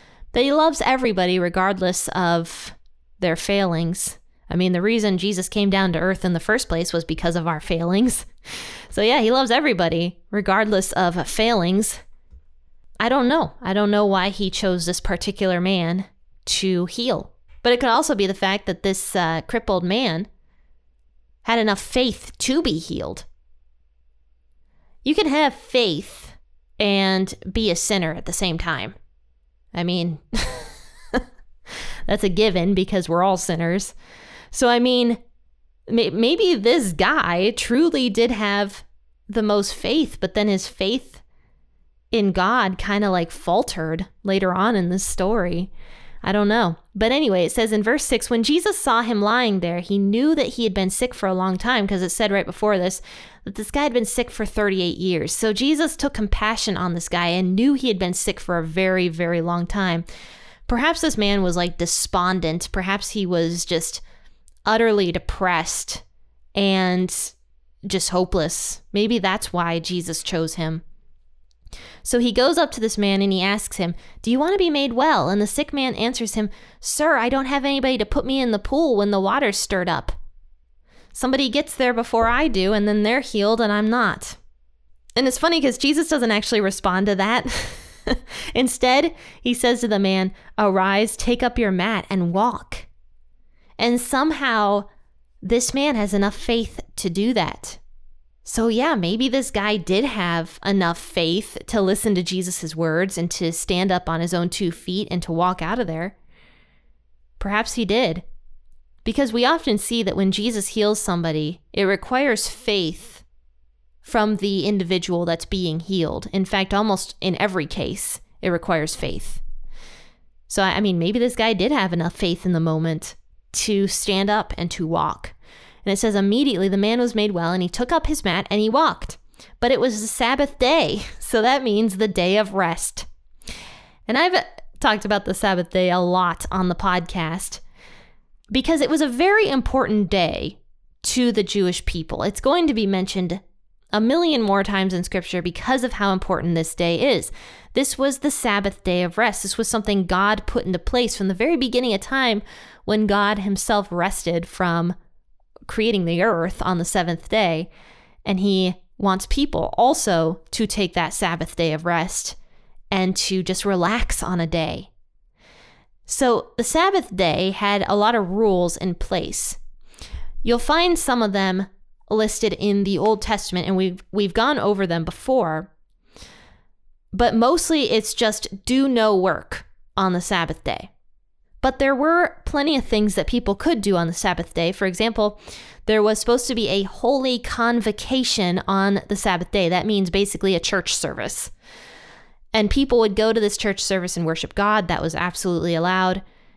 that he loves everybody regardless of their failings. I mean, the reason Jesus came down to earth in the first place was because of our failings. So, yeah, he loves everybody regardless of failings. I don't know. I don't know why he chose this particular man to heal. But it could also be the fact that this uh, crippled man had enough faith to be healed. You can have faith and be a sinner at the same time. I mean, that's a given because we're all sinners. So, I mean, maybe this guy truly did have the most faith, but then his faith in God kind of like faltered later on in this story. I don't know. But anyway, it says in verse 6 when Jesus saw him lying there, he knew that he had been sick for a long time because it said right before this that this guy had been sick for 38 years. So Jesus took compassion on this guy and knew he had been sick for a very, very long time. Perhaps this man was like despondent. Perhaps he was just utterly depressed and just hopeless. Maybe that's why Jesus chose him. So he goes up to this man and he asks him, Do you want to be made well? And the sick man answers him, Sir, I don't have anybody to put me in the pool when the water's stirred up. Somebody gets there before I do, and then they're healed, and I'm not. And it's funny because Jesus doesn't actually respond to that. Instead, he says to the man, Arise, take up your mat, and walk. And somehow, this man has enough faith to do that. So, yeah, maybe this guy did have enough faith to listen to Jesus' words and to stand up on his own two feet and to walk out of there. Perhaps he did. Because we often see that when Jesus heals somebody, it requires faith from the individual that's being healed. In fact, almost in every case, it requires faith. So, I mean, maybe this guy did have enough faith in the moment to stand up and to walk. And it says, Immediately the man was made well, and he took up his mat and he walked. But it was the Sabbath day, so that means the day of rest. And I've talked about the Sabbath day a lot on the podcast because it was a very important day to the Jewish people. It's going to be mentioned a million more times in scripture because of how important this day is. This was the Sabbath day of rest. This was something God put into place from the very beginning of time when God himself rested from creating the earth on the seventh day. And he wants people also to take that Sabbath day of rest and to just relax on a day. So the Sabbath day had a lot of rules in place. You'll find some of them listed in the Old Testament, and we've we've gone over them before. But mostly it's just do no work on the Sabbath day. But there were plenty of things that people could do on the Sabbath day. For example, there was supposed to be a holy convocation on the Sabbath day. That means basically a church service. And people would go to this church service and worship God. That was absolutely allowed.